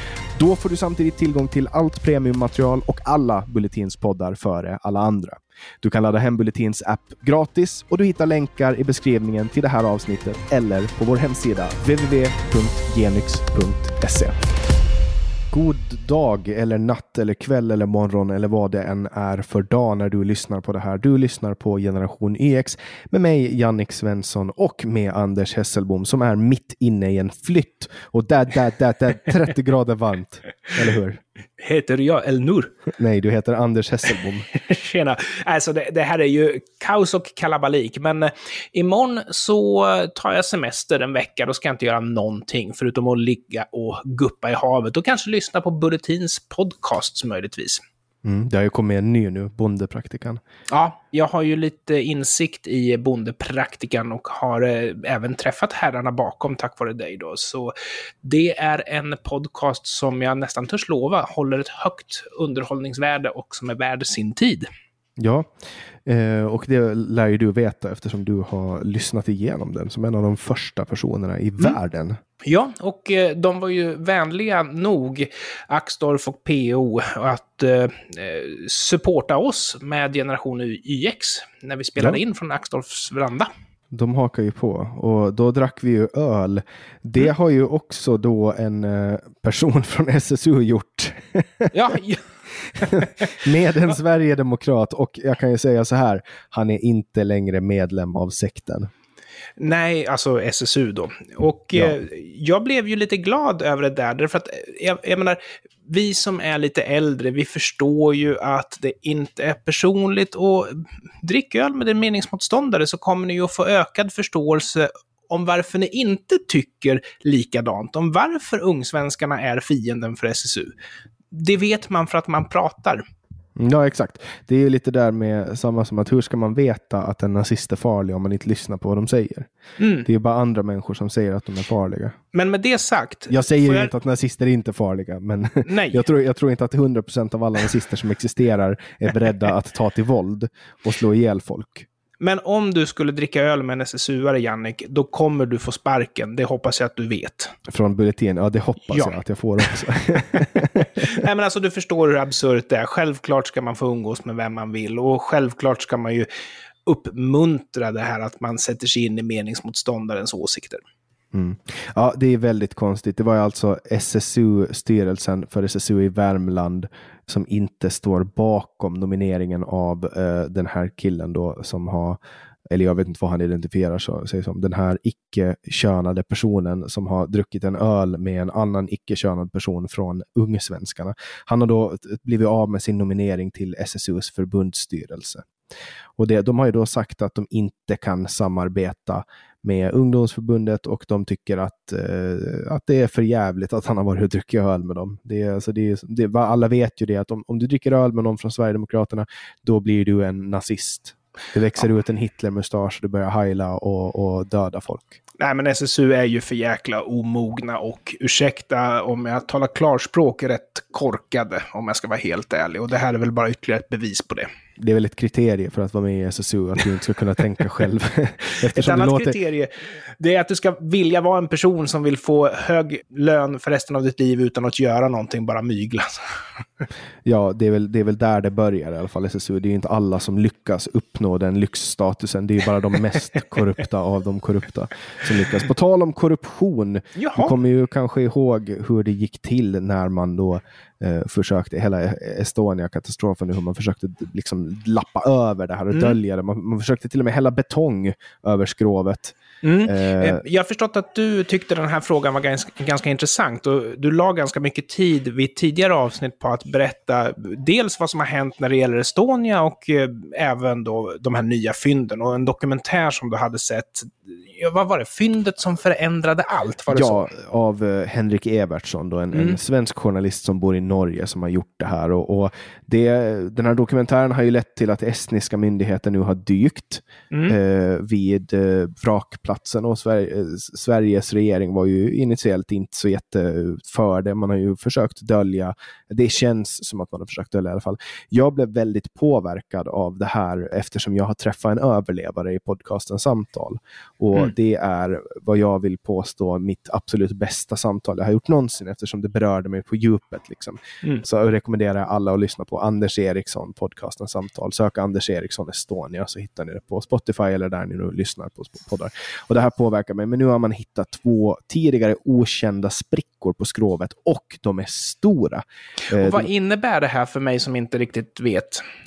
Då får du samtidigt tillgång till allt premiummaterial och alla Bulletins poddar före alla andra. Du kan ladda hem Bulletins app gratis och du hittar länkar i beskrivningen till det här avsnittet eller på vår hemsida www.genyx.se. God dag eller natt eller kväll eller morgon eller vad det än är för dag när du lyssnar på det här. Du lyssnar på Generation EX med mig Jannik Svensson och med Anders Hesselbom som är mitt inne i en flytt och där, där, där, där 30 grader varmt. Eller hur? Heter jag Elnur? Nej, du heter Anders Hesselbom. Tjena! Alltså det, det, här är ju kaos och kalabalik, men eh, imorgon så tar jag semester en vecka. Då ska jag inte göra någonting förutom att ligga och guppa i havet och kanske lyssna på Bulletins podcasts möjligtvis. Mm, det har ju kommit en ny nu, Bondepraktikan. Ja, jag har ju lite insikt i Bondepraktikan och har eh, även träffat herrarna bakom tack vare dig då. Så det är en podcast som jag nästan törs lova håller ett högt underhållningsvärde och som är värd sin tid. Ja, eh, och det lär ju du veta eftersom du har lyssnat igenom den som en av de första personerna i mm. världen. Ja, och eh, de var ju vänliga nog, Axdorf och PO, att eh, supporta oss med Generation YX när vi spelade ja. in från Axdorfs veranda. De hakar ju på och då drack vi ju öl. Det mm. har ju också då en person från SSU gjort. ja, ja. med en Sverigedemokrat och jag kan ju säga så här, han är inte längre medlem av sekten. Nej, alltså SSU då. Och ja. eh, jag blev ju lite glad över det där, därför att eh, jag, jag menar, vi som är lite äldre, vi förstår ju att det inte är personligt och drick öl med en meningsmotståndare så kommer ni ju att få ökad förståelse om varför ni inte tycker likadant, om varför ungsvenskarna är fienden för SSU det vet man för att man pratar. Ja, exakt. Det är ju lite där med samma som att hur ska man veta att en nazist är farlig om man inte lyssnar på vad de säger? Mm. Det är ju bara andra människor som säger att de är farliga. Men med det sagt. Jag säger ju jag... inte att nazister inte är farliga, men jag, tror, jag tror inte att 100% av alla nazister som existerar är beredda att ta till våld och slå ihjäl folk. Men om du skulle dricka öl med en SSU-are, Jannik, då kommer du få sparken. Det hoppas jag att du vet. Från Bulletin? Ja, det hoppas ja. jag att jag får också. Nej, men alltså du förstår hur absurt det är. Självklart ska man få umgås med vem man vill och självklart ska man ju uppmuntra det här att man sätter sig in i meningsmotståndarens åsikter. Mm. Ja, det är väldigt konstigt. Det var alltså SSU, styrelsen för SSU i Värmland, som inte står bakom nomineringen av uh, den här killen då som har eller jag vet inte vad han identifierar sig som, den här icke-könade personen som har druckit en öl med en annan icke-könad person från Ungsvenskarna. Han har då blivit av med sin nominering till SSUs förbundsstyrelse. Och det, de har ju då sagt att de inte kan samarbeta med ungdomsförbundet och de tycker att, eh, att det är för jävligt att han har varit och druckit öl med dem. Det alltså det det, alla vet ju det att om, om du dricker öl med någon från Sverigedemokraterna, då blir du en nazist. Det växer ja. ut en Hitlermustasch och du börjar heila och, och döda folk. Nej, men SSU är ju för jäkla omogna och ursäkta om jag talar klarspråk rätt korkade, om jag ska vara helt ärlig. Och det här är väl bara ytterligare ett bevis på det det är väl ett kriterie för att vara med i SSU, att du inte ska kunna tänka själv. ett annat låter... kriterie, det är att du ska vilja vara en person som vill få hög lön för resten av ditt liv utan att göra någonting, bara mygla. ja, det är, väl, det är väl där det börjar i alla fall, SSU. Det är inte alla som lyckas uppnå den lyxstatusen. Det är bara de mest korrupta av de korrupta som lyckas. På tal om korruption, Jaha. du kommer ju kanske ihåg hur det gick till när man då eh, försökte, hela Estonia-katastrofen, hur man försökte liksom lappa över det här och mm. dölja det. Man, man försökte till och med hälla betong över skrovet. Mm. Eh, eh, jag har förstått att du tyckte den här frågan var ganska, ganska intressant och du la ganska mycket tid vid tidigare avsnitt på att berätta dels vad som har hänt när det gäller Estonia och eh, även då de här nya fynden och en dokumentär som du hade sett vad var det, fyndet som förändrade allt? Var det ja, så? av Henrik Evertsson, då, en, mm. en, svensk journalist som bor i Norge som har gjort det här. Och, och det, den här dokumentären har ju lett till att estniska myndigheter nu har dykt mm. uh, vid uh, vrakplatsen och Sverige, Sveriges regering var ju initiellt inte så jätte för det. Man har ju försökt dölja, det känns som att man har försökt dölja i alla fall. Jag blev väldigt påverkad av det här eftersom jag har träffat en överlevare i podcasten Samtal. Och mm. det är vad jag vill påstå mitt absolut bästa samtal jag har gjort någonsin eftersom det berörde mig på djupet. Liksom. Mm. Så jag rekommenderar alla att lyssna på Anders Eriksson, podcasten Samtal. Sök Anders Eriksson Estonia så hittar ni det på Spotify eller där ni nu lyssnar på poddar. Och det här påverkar mig, men nu har man hittat två tidigare okända sprickor på skrovet och de är stora. Och eh, vad innebär det här för mig som inte riktigt vet?